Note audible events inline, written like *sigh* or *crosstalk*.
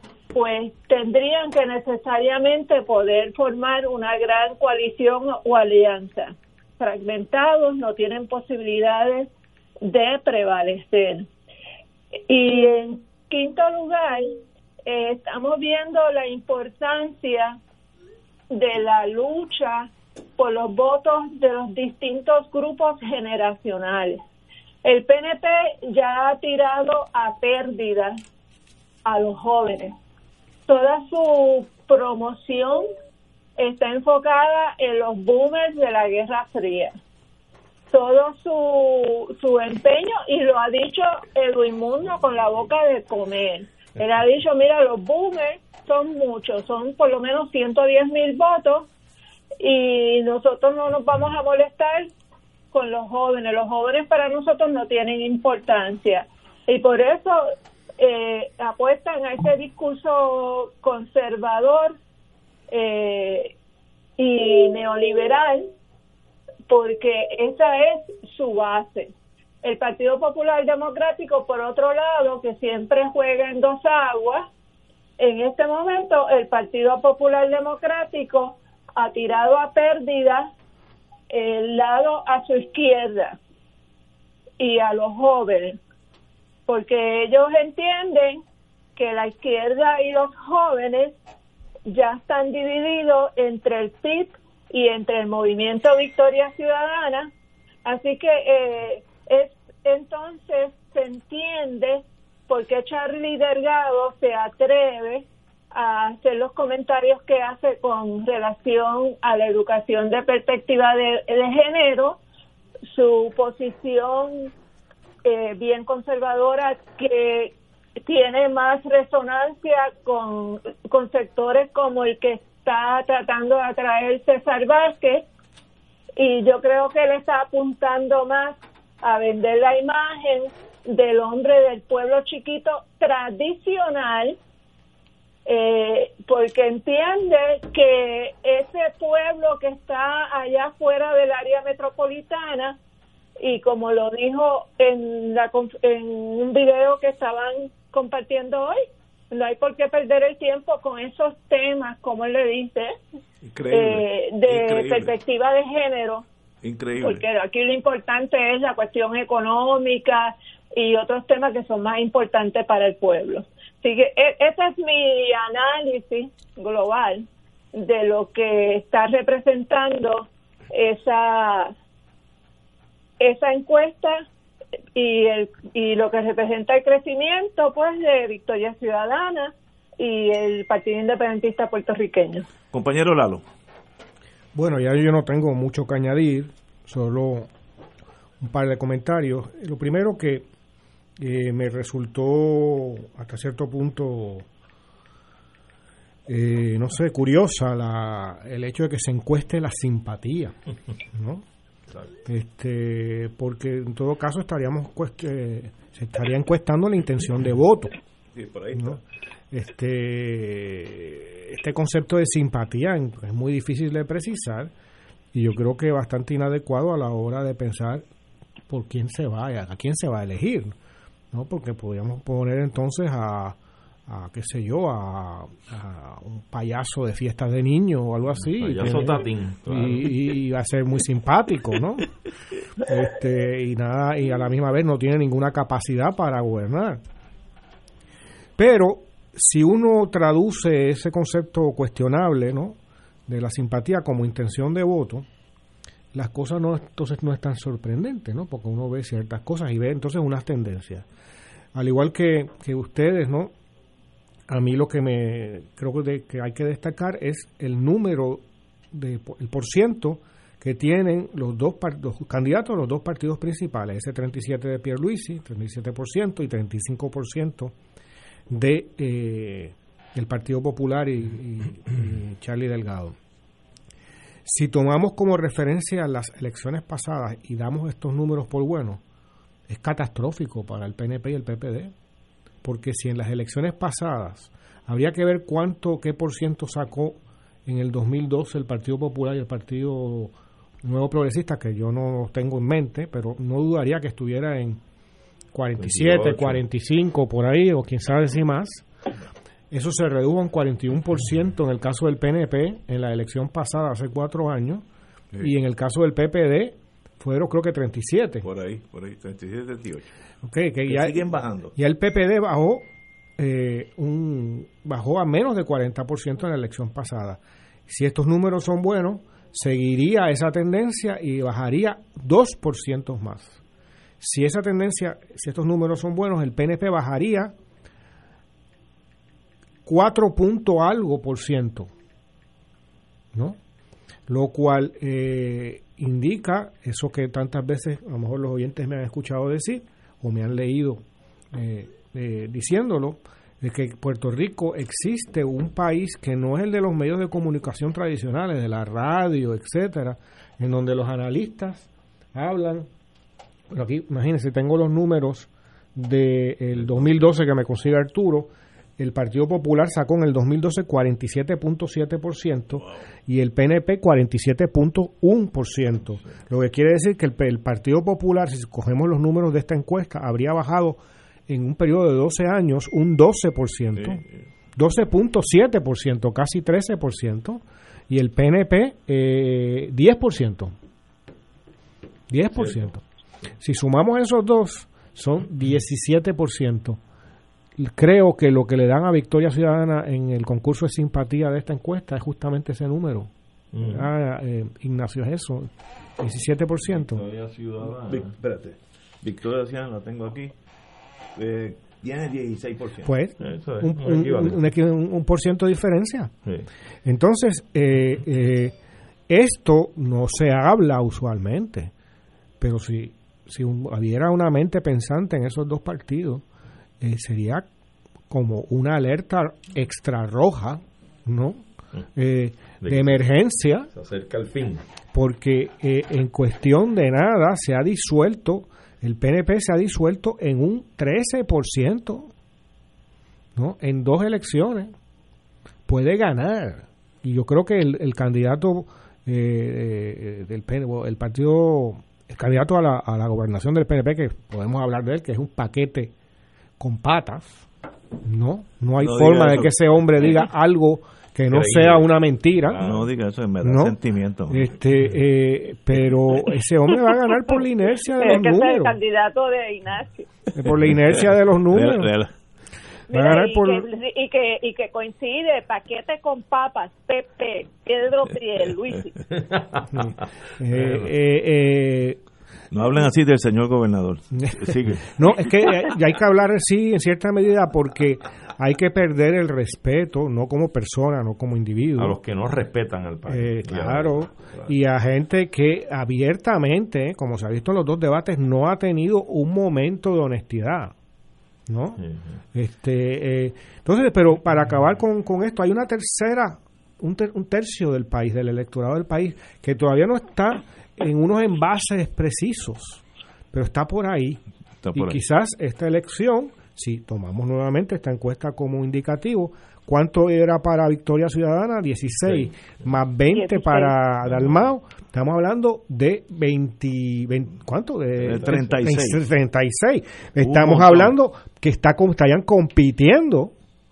pues tendrían que necesariamente poder formar una gran coalición o alianza fragmentados, no tienen posibilidades de prevalecer. Y en quinto lugar, eh, estamos viendo la importancia de la lucha por los votos de los distintos grupos generacionales. El PNP ya ha tirado a pérdida a los jóvenes. Toda su promoción está enfocada en los boomers de la Guerra Fría. Todo su, su empeño, y lo ha dicho Edwin Mundo con la boca de comer. Él ha dicho, mira, los boomers son muchos, son por lo menos 110 mil votos y nosotros no nos vamos a molestar con los jóvenes. Los jóvenes para nosotros no tienen importancia y por eso eh, apuestan a ese discurso conservador eh, y neoliberal, porque esa es su base. El Partido Popular Democrático, por otro lado, que siempre juega en dos aguas, en este momento el Partido Popular Democrático ha tirado a pérdida el lado a su izquierda y a los jóvenes, porque ellos entienden que la izquierda y los jóvenes ya están divididos entre el PIB y entre el movimiento Victoria Ciudadana, así que eh, es entonces se entiende por qué Charlie Delgado se atreve a hacer los comentarios que hace con relación a la educación de perspectiva de, género, su posición eh, bien conservadora que tiene más resonancia con, con sectores como el que está tratando de atraer César Vázquez y yo creo que él está apuntando más a vender la imagen del hombre del pueblo chiquito tradicional eh, porque entiende que ese pueblo que está allá fuera del área metropolitana y como lo dijo en, la, en un video que estaban compartiendo hoy. No hay por qué perder el tiempo con esos temas, como él le dice, eh, de perspectiva de género. Increíble. Porque aquí lo importante es la cuestión económica y otros temas que son más importantes para el pueblo. Así que e, ese es mi análisis global de lo que está representando esa esa encuesta y, el, y lo que representa el crecimiento pues de Victoria Ciudadana y el Partido Independentista puertorriqueño. Compañero Lalo. Bueno, ya yo no tengo mucho que añadir, solo un par de comentarios. Lo primero que eh, me resultó hasta cierto punto, eh, no sé, curiosa la, el hecho de que se encueste la simpatía, ¿no? Este porque en todo caso estaríamos eh, se estaría encuestando la intención de voto este este concepto de simpatía es muy difícil de precisar y yo creo que bastante inadecuado a la hora de pensar por quién se va, a quién se va a elegir, ¿no? Porque podríamos poner entonces a, a qué sé yo, a, un payaso de fiestas de niños o algo así. Payaso tatín. Y, va a ser muy simpático, ¿no? *laughs* este, y nada, y a la misma vez no tiene ninguna capacidad para gobernar. Pero si uno traduce ese concepto cuestionable, ¿no? De la simpatía como intención de voto, las cosas no entonces no es tan sorprendente, ¿no? Porque uno ve ciertas cosas y ve entonces unas tendencias. Al igual que, que ustedes, ¿no? A mí lo que me creo que, hay que destacar es el número de el por ciento que tienen los dos, los candidatos los dos partidos principales, ese 37 de Pierluisi, 37% y 35% de eh, el Partido Popular y, Charlie Delgado. Si tomamos como referencia las elecciones pasadas y damos estos números por buenos, es catastrófico para el PNP y el PPD, porque si en las elecciones pasadas habría que ver cuánto, qué por ciento sacó en el 2012 el Partido Popular y el Partido Nuevo Progresista, que yo no tengo en mente, pero no dudaría que estuviera en 47, 45 por ahí, o quién sabe si más. Eso se redujo en 41% en el caso del PNP en la elección pasada hace cuatro años, y en el caso del PPD fueron creo que 37. Por ahí, por ahí, 37, 38. Okay, que, ya, siguen bajando. Y el PPD bajó eh, un bajó a menos de 40% en la elección pasada. Si estos números son buenos, seguiría esa tendencia y bajaría 2% más. Si esa tendencia, si estos números son buenos, el PNP bajaría 4 punto algo por ciento, ¿no? Lo cual eh, indica eso que tantas veces a lo mejor los oyentes me han escuchado decir o me han leído eh, eh, diciéndolo, de que Puerto Rico existe un país que no es el de los medios de comunicación tradicionales, de la radio, etcétera, en donde los analistas hablan pero aquí, imagínense, tengo los números del 2012 que me consigue Arturo. El Partido Popular sacó en el 2012 47.7% y el PNP 47.1%. Lo que quiere decir que el, Partido Popular, si cogemos los números de esta encuesta, habría bajado en un periodo de 12 años un 12%, 12.7%, casi 13%, y el PNP eh, 10%. 10%. Si sumamos esos dos, son 17%. Creo que lo que le dan a Victoria Ciudadana en el concurso de simpatía de esta encuesta es justamente ese número. Ah, eh, Ignacio, es eso, 17%. Victoria Ciudadana. espérate, Victoria Ciudadana la tengo aquí. Eh, tiene 16%. Pues, un, un, por ciento de diferencia. Entonces, eh, eh, esto no se habla usualmente, pero si si hubiera una mente pensante en esos dos partidos, eh, sería como una alerta extra roja, ¿no? Mm. Eh, de, emergencia. Se acerca el fin. Porque eh, en cuestión de nada se ha disuelto, el PNP se ha disuelto en un 13%, ¿no? En dos elecciones. Puede ganar. Y yo creo que el, el candidato del PNP, el partido el candidato a la, a la gobernación del PNP, que podemos hablar de él, que es un paquete con patas, no, no hay forma de que ese hombre diga *laughs* algo que no sea una mentira. No diga eso, me da sentimiento. Este, eh, pero *laughs* ese hombre va a ganar por la inercia de los números. el candidato de Ignacio. Por la inercia de los números y, que, y, que, coincide paquete con papas, Pepe, Pedro Priel, Luis. *laughs* Eh, eh, eh, no hablen así del señor gobernador. *laughs* no, es que ya hay que hablar sí en cierta medida porque hay que perder el respeto, no como persona, no como individuo. A los que no respetan al país. claro, y a gente que abiertamente, como se ha visto en los dos debates, no ha tenido un momento de honestidad. ¿no? este, eh, entonces, pero para acabar con, con esto, hay una tercera, un, un, tercio del país, del electorado del país, que todavía no está en unos envases precisos, pero está por ahí. y quizás esta elección, si tomamos nuevamente esta encuesta como indicativo, ¿Cuánto era para Victoria Ciudadana? 16. Más 20 para Dalmao. Estamos hablando de 20, ¿cuánto? De, 36. 36. Estamos hablando que está, estarían compitiendo